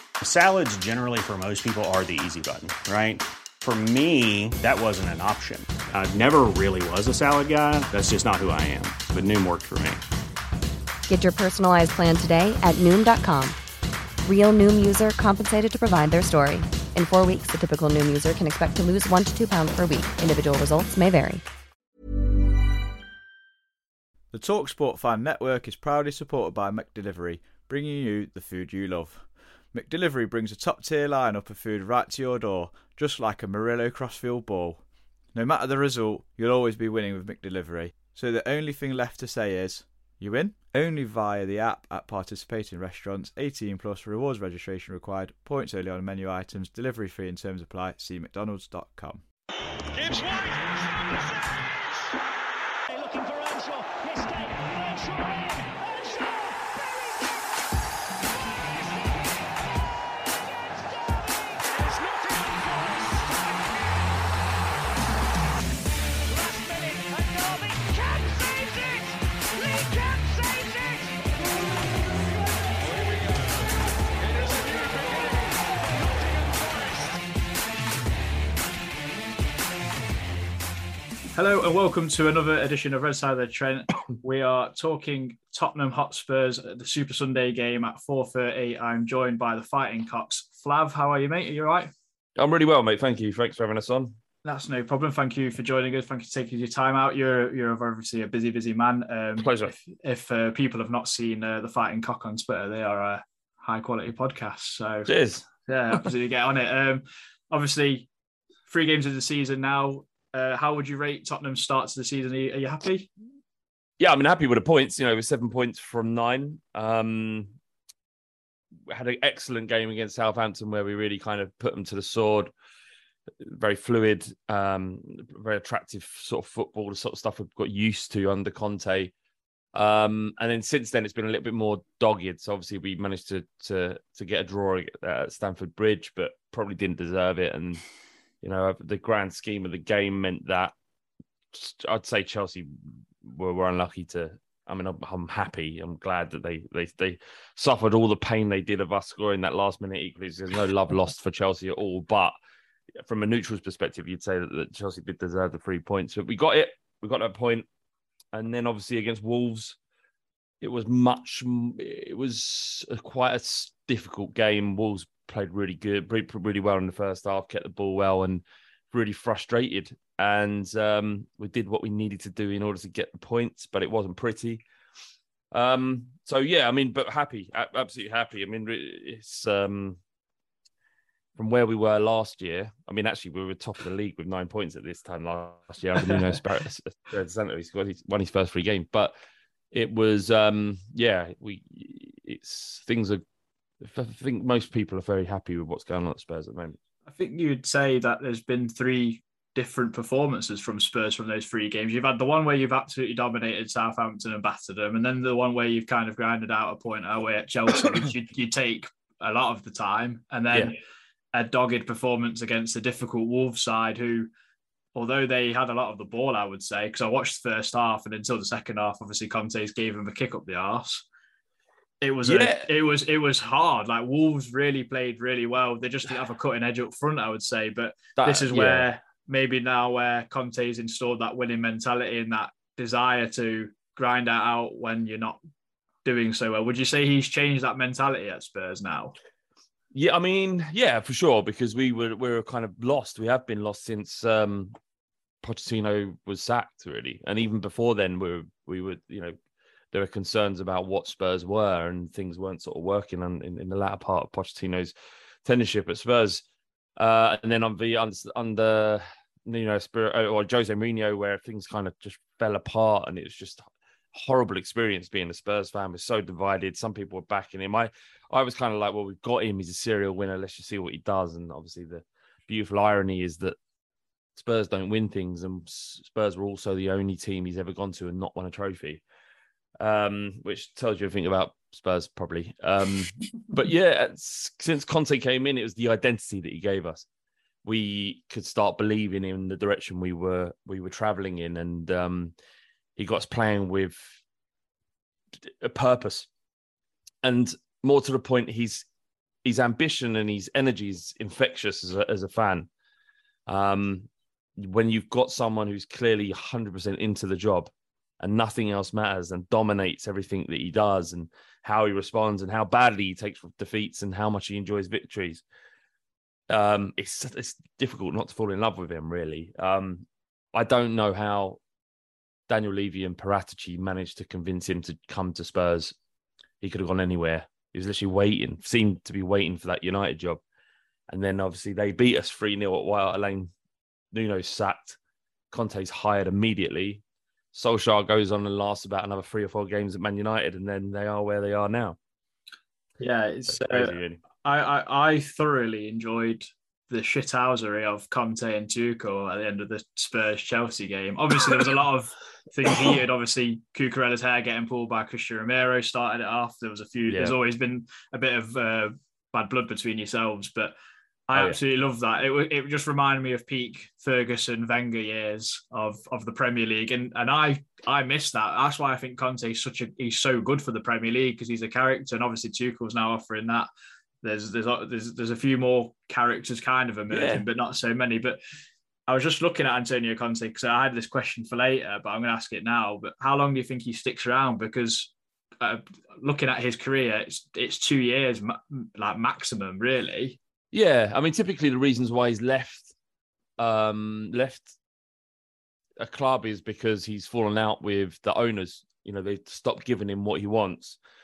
Salads, generally, for most people, are the easy button, right? For me, that wasn't an option. I never really was a salad guy. That's just not who I am. But Noom worked for me. Get your personalized plan today at Noom.com. Real Noom user compensated to provide their story. In four weeks, the typical Noom user can expect to lose one to two pounds per week. Individual results may vary. The Talksport Fan Network is proudly supported by McDelivery, bringing you the food you love. McDelivery brings a top tier lineup of food right to your door, just like a Murillo Crossfield ball. No matter the result, you'll always be winning with McDelivery. So the only thing left to say is, you win? Only via the app at participating restaurants. 18 plus rewards registration required. Points only on menu items. Delivery free in terms apply. See mcdonalds.com. Gibbs White. Hello and welcome to another edition of Red Side of the Trent. We are talking Tottenham Hotspurs at the Super Sunday game at 4.30. I'm joined by the Fighting Cocks. Flav, how are you, mate? Are you all right? I'm really well, mate. Thank you. Thanks for having us on. That's no problem. Thank you for joining us. Thank you for taking your time out. You're you're obviously a busy, busy man. Um, Pleasure. If, if uh, people have not seen uh, the Fighting Cock on Twitter, they are a high quality podcast. So Cheers. yeah, absolutely get on it. Um, obviously, three games of the season now. Uh, how would you rate Tottenham's start to the season? Are you, are you happy? Yeah, I mean, happy with the points. You know, with seven points from nine. Um, had an excellent game against Southampton where we really kind of put them to the sword. Very fluid, um, very attractive sort of football, the sort of stuff we've got used to under Conte. Um, and then since then, it's been a little bit more dogged. So obviously, we managed to to to get a draw at Stamford Bridge, but probably didn't deserve it. And you know, the grand scheme of the game meant that I'd say Chelsea were, were unlucky to. I mean, I'm, I'm happy. I'm glad that they they they suffered all the pain they did of us scoring that last minute equally. There's no love lost for Chelsea at all. But from a neutral's perspective, you'd say that, that Chelsea did deserve the three points. But we got it. We got that point. And then obviously against Wolves, it was much. It was a, quite a difficult game. Wolves played really good, really, well in the first half, kept the ball well, and really frustrated. And um, we did what we needed to do in order to get the points, but it wasn't pretty. Um, so yeah, I mean, but happy, absolutely happy. I mean, it's um, from where we were last year. I mean, actually, we were top of the league with nine points at this time last year. Nuno Santo, he's won his first three games, but it was um, yeah, we it's things are. I think most people are very happy with what's going on at Spurs at the moment. I think you'd say that there's been three different performances from Spurs from those three games. You've had the one where you've absolutely dominated Southampton and battered them, and then the one where you've kind of grinded out a point away at Chelsea, which you, you take a lot of the time, and then a dogged performance against a difficult Wolves side who. Although they had a lot of the ball, I would say, because I watched the first half and until the second half, obviously Conte's gave them a kick up the arse. It was Yeah. a, it was it was hard. Like Wolves really played really well. They just didn't have a cutting edge up front, I would say. But That- this is yeah. where maybe now where Conte's installed that winning mentality and that desire to grind it out when you're not doing so well. Would you say he's changed that mentality at Spurs now? Yeah, I mean, yeah, for sure, because we were we were kind of lost. We have been lost since um Pochettino was sacked, really, and even before then, we were, we were, you know, there were concerns about what Spurs were, and things weren't sort of working in, in the latter part of Pochettino's tenureship at Spurs. Uh, and then on the under, under you know, Spirit or Jose Mourinho, where things kind of just fell apart, and it was just horrible experience being a Spurs fan. We're so divided. Some people were backing him. I, I was kind of like, well, we've got him. He's a serial winner. Let's just see what he does. And obviously, the beautiful irony is that Spurs don't win things, and Spurs were also the only team he's ever gone to and not won a trophy. Um, which tells you everything about Spurs, probably. Um, but yeah, since Conte came in, it was the identity that he gave us. we could start believing in the direction we were we were traveling in, and um, he got us playing with a purpose. And more to the point, he's his ambition and his energy is infectious as a, as a fan. Um, when you've got someone who's clearly 100% into the job and nothing else matters and dominates everything that he does and how he responds and how badly he takes defeats and how much he enjoys victories. Um, it's it's difficult not to fall in love with him, really. Um, I don't know how Daniel Levy and Paratici managed to convince him to come to Spurs. He could have gone anywhere. He was literally waiting, seemed to be waiting for that United job. And then obviously they beat us 3 0 at White Lane. Nuno's sacked. Conte's hired immediately. Solskjaer goes on and lasts about another three or four games at Man United, and then they are where they are now. Yeah, it's It's crazy, uh, really. I, I I thoroughly enjoyed the shithousery of Conte and Tuchel at the end of the Spurs Chelsea game. Obviously, there was a lot of things heated. Obviously, Cucurella's hair getting pulled by Cristian Romero started it off. There was a few. There's always been a bit of uh, bad blood between yourselves, but I Oh, yeah. absolutely love that. It it just reminded me of peak Ferguson Wenger years of of the Premier League, and and I I miss that. That's why I think Conte is such a he's so good for the Premier League because he's a character, and obviously Tuchel's now offering that. There's there's a- there's there's a few more characters kind of emerging, Yeah. but not so many. But I was just looking at Antonio Conte because I had this question for later, but I'm going to ask it now. But how long do you think he sticks around? Because uh, looking at his career, it's it's two years, like maximum, really. Yeah, I mean, typically the reasons why he's left um left a club is because he's fallen out with the owners. You know, they stopped giving him what he wants.